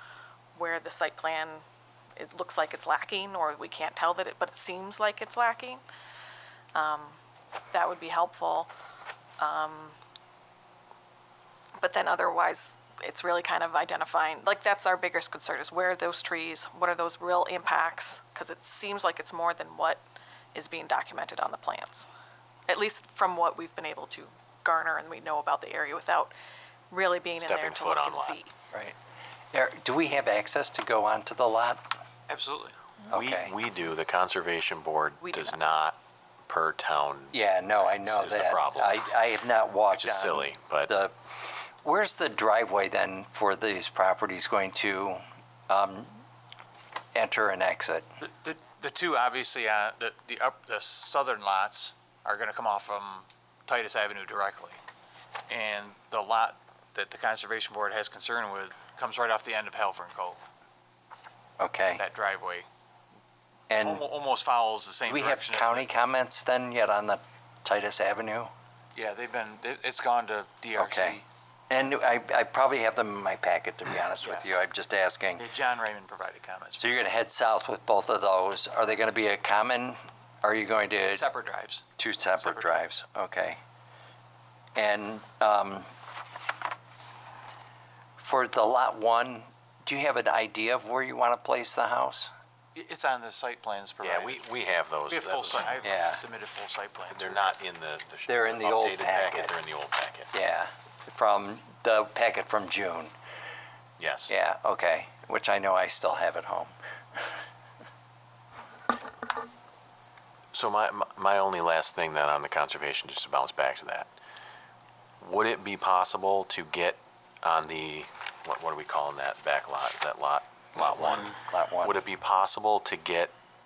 where the site plan, it looks like it's lacking or we can't tell that it, but it seems like it's lacking. Um, That would be helpful. Um, But then otherwise, it's really kind of identifying, like, that's our biggest concern is where are those trees? What are those real impacts? Because it seems like it's more than what is being documented on the plans, at least from what we've been able to garner and we know about the area without really being in there Stepping to foot look on and lot. see. Right. There- Do we have access to go onto the lot? Absolutely. We, Okay. we do, the Conservation Board We do does not. not per town, Yeah, no, I know Is the that. problem. I, I have not which walked is on silly, but the, where's the driveway then for these properties going to um, enter and exit? The, the, the two obviously, uh, the, the up, the southern lots are gonna come off from Titus Avenue directly. And the lot that the Conservation Board has concern with comes right off the end of Halvern Cove, Okay, that driveway. and Almo- Almost follows the same we have direction. as the- county comments then yet on the Titus Avenue? Yeah, they've been, it, it's gone to DRC. Okay. And I, I probably have them in my packet, to be honest with you, Yes. I'm just asking. Yeah, Uh, John Raymond provided comments. So you're going to head south with both of those. Are they going to be a common, are you going uh, to? Separate drives. Two separate Separate. drives, okay. And um, for the lot one, do you have an idea of where you want to place the house? I- It's on the site plans provided. yeah, we, we have those. We have That full was- site, Yeah. I've submitted full site plans. They're not in the. the sh- They're in the old updated packet. They're in the old packet, Yeah, from the packet from June. yes. Yeah, okay, which I know I still have at home. So my, my- my only last thing then on the conservation, just to bounce back to that. Would it be possible to get on the, what, what are we calling that back lot? Is that lot? Lot one. Lot one. Would it be possible to get